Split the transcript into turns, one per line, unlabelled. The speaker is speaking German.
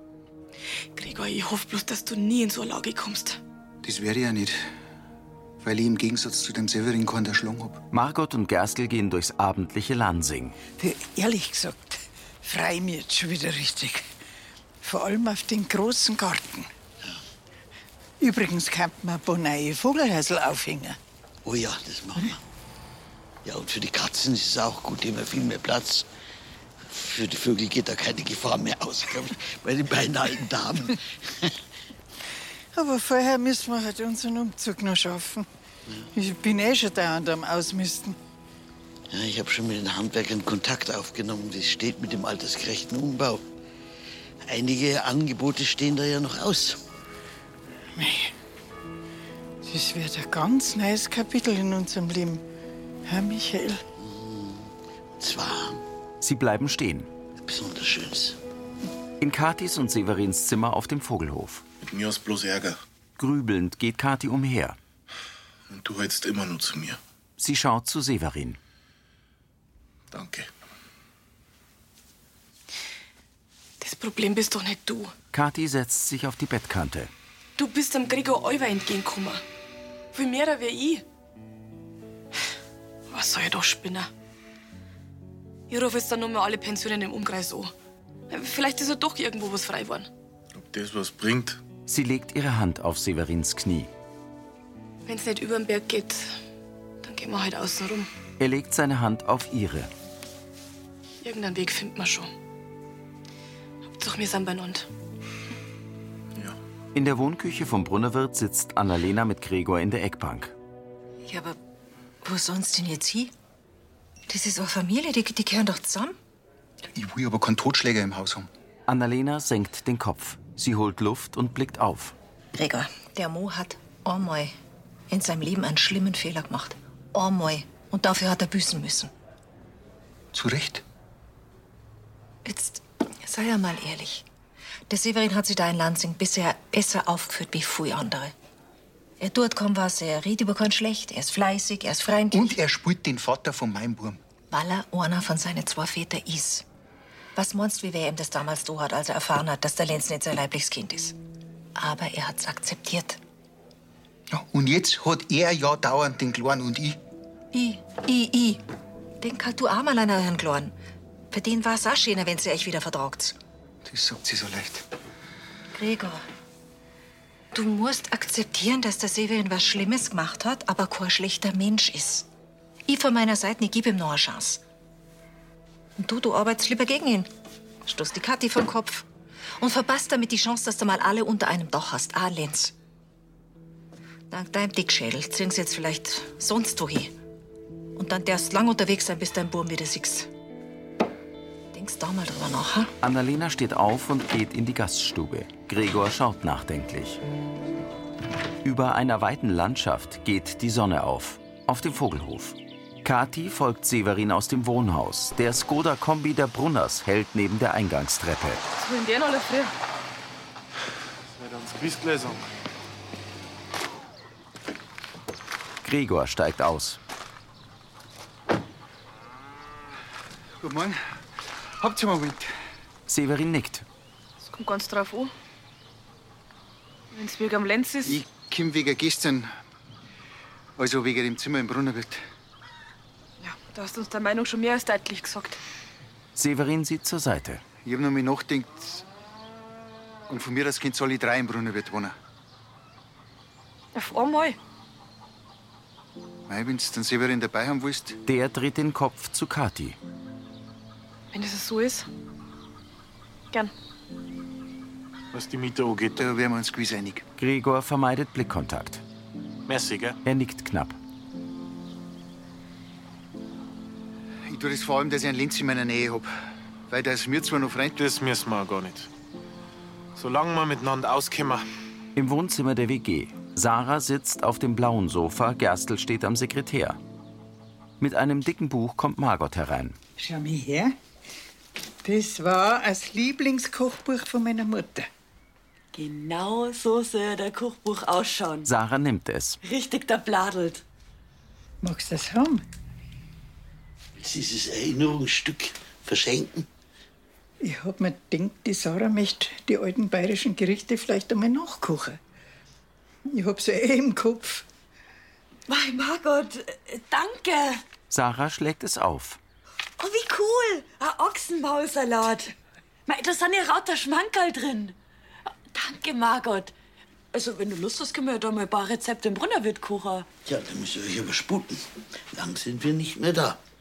Gregor, ich hoffe bloß, dass du nie in so eine Lage kommst.
Das wäre ja nicht, weil ich im Gegensatz zu dem Severin keinen erschlagen hab.
Margot und Gerstl gehen durchs abendliche Lansing.
Du, ehrlich gesagt, freue ich mich jetzt schon wieder richtig. Vor allem auf den großen Garten. Übrigens könnte man ein paar neue Vogelhäusl aufhängen.
Oh ja, das machen wir. Ja, und für die Katzen ist es auch gut, die haben ja viel mehr Platz. Für die Vögel geht da keine Gefahr mehr aus, glaube ich, bei den beiden alten Damen.
Aber vorher müssen wir halt unseren Umzug noch schaffen. Ich bin eh schon dauernd am Ausmisten.
Ja, ich habe schon mit den Handwerkern Kontakt aufgenommen. Das steht mit dem altersgerechten Umbau. Einige Angebote stehen da ja noch aus.
Mei, Das wird ein ganz neues Kapitel in unserem Leben. Herr Michael.
Zwar
Sie bleiben stehen.
ein besonders schönes.
In Katis und Severins Zimmer auf dem Vogelhof.
Mit mir aus bloß Ärger.
Grübelnd geht Kati umher.
Und du hältst immer nur zu mir.
Sie schaut zu Severin.
Danke.
Das Problem bist doch nicht du.
Kathi setzt sich auf die Bettkante.
Du bist dem Gregor Euwer entgegengekommen. Viel mehr wie ich. Was soll ich doch spinnen? Ich rufe jetzt dann nur mal alle Pensionen im Umkreis an. Vielleicht ist ja doch irgendwo was frei geworden.
Ob das was bringt?
Sie legt ihre Hand auf Severins Knie.
Wenn's nicht über den Berg geht, dann gehen wir halt außen rum.
Er legt seine Hand auf ihre.
Irgendeinen Weg finden wir schon. Hauptsache, wir sind beieinander.
Ja.
In der Wohnküche vom Brunnerwirt sitzt Annalena mit Gregor in der Eckbank.
Ja, aber wo sonst denn jetzt hin? Das ist auch Familie, die, die gehören doch zusammen.
Ich will aber keinen Totschläger im Haus haben.
Annalena senkt den Kopf. Sie holt Luft und blickt auf.
Gregor, der Mo hat einmal in seinem Leben einen schlimmen Fehler gemacht. Einmal. Und dafür hat er büßen müssen.
Zu Recht.
Jetzt sei ja mal ehrlich. Der Severin hat sich da in Lansing bisher besser aufgeführt wie viele andere. Er tut kaum was, er redet über kein Schlecht, er ist fleißig, er ist freundlich.
Und er spielt den Vater von meinem Wurm.
Weil er einer von seinen zwei Vätern ist. Was meinst du, wie wer ihm das damals do hat, als er erfahren hat, dass der Lenz nicht sein leibliches Kind ist? Aber er hat's akzeptiert.
Ja, und jetzt hat er ja dauernd den Kleinen und ich.
I, i, i. Denk halt du auch mal an euren Kleinen. Für den war's auch schöner, wenn ihr euch wieder vertragt.
Das sagt sie so leicht.
Gregor, Du musst akzeptieren, dass der Severin was Schlimmes gemacht hat, aber kein schlechter Mensch ist. Ich von meiner Seite, ich gebe ihm noch eine Chance. Und du, du arbeitest lieber gegen ihn. Stoß die Kathi vom Kopf. Und verpasst damit die Chance, dass du mal alle unter einem Dach hast. Ah, Lenz. Dank deinem Dickschädel zwingen sie jetzt vielleicht sonst wohin. Und dann darfst lang unterwegs sein, bis dein Burm wieder siehst. Denkst da mal drüber nach, ha?
Annalena steht auf und geht in die Gaststube. Gregor schaut nachdenklich. Über einer weiten Landschaft geht die Sonne auf. Auf dem Vogelhof. Kathi folgt Severin aus dem Wohnhaus. Der Skoda-Kombi der Brunners hält neben der Eingangstreppe.
Was wollen die noch alle früher?
Nicht ans Quiz gelesen.
Gregor steigt aus.
Guten Morgen. Habt ihr mal mit?
Severin nickt.
Das kommt ganz drauf an. Wenn's wegen am Lenz ist.
Ich komm wegen gestern. Also wegen dem Zimmer im Brunnerwirt.
Da hast du uns deine Meinung schon mehr als deutlich gesagt.
Severin sieht zur Seite.
Ich hab noch mal nachgedacht. Und von mir aus Kind soll ich drei im Brunnerwirt wohnen.
Auf einmal.
Mei, wenn's den Severin dabei haben willst,
Der dreht den Kopf zu Kathi.
Wenn das so ist. Gern.
Was die Miete angeht. Da wären wir uns gewiss einig.
Gregor vermeidet Blickkontakt.
Merci, gell?
Er nickt knapp.
Ich tue das vor allem, dass ich einen Lenz in meiner Nähe hab. Weil der ist mir zwar noch Freund.
Das müssen wir auch gar nicht. Solange wir miteinander auskommen.
Im Wohnzimmer der WG. Sarah sitzt auf dem blauen Sofa, Gerstl steht am Sekretär. Mit einem dicken Buch kommt Margot herein.
Schau mal her. Das war das Lieblingskochbuch von meiner Mutter.
Genau so soll der Kochbuch ausschauen.
Sarah nimmt es.
Richtig da bladelt.
Magst du das haben?
Willst du dieses Erinnerungsstück verschenken?
Ich hab mir gedacht, die Sarah möchte die alten bayerischen Gerichte vielleicht einmal nachkochen. Ich hab's ja eh im Kopf.
Mein Margot, äh, danke.
Sarah schlägt es auf.
Oh, wie cool. Ein Ochsenmaulsalat. Mei, da sind ja lauter Schmankerl drin. Danke, Margot. Also, wenn du Lust hast, können wir ja da mal ein paar Rezepte im Brunnerwirt kochen.
Ja, dann müsst ihr euch aber sputen. Lang sind wir nicht mehr da.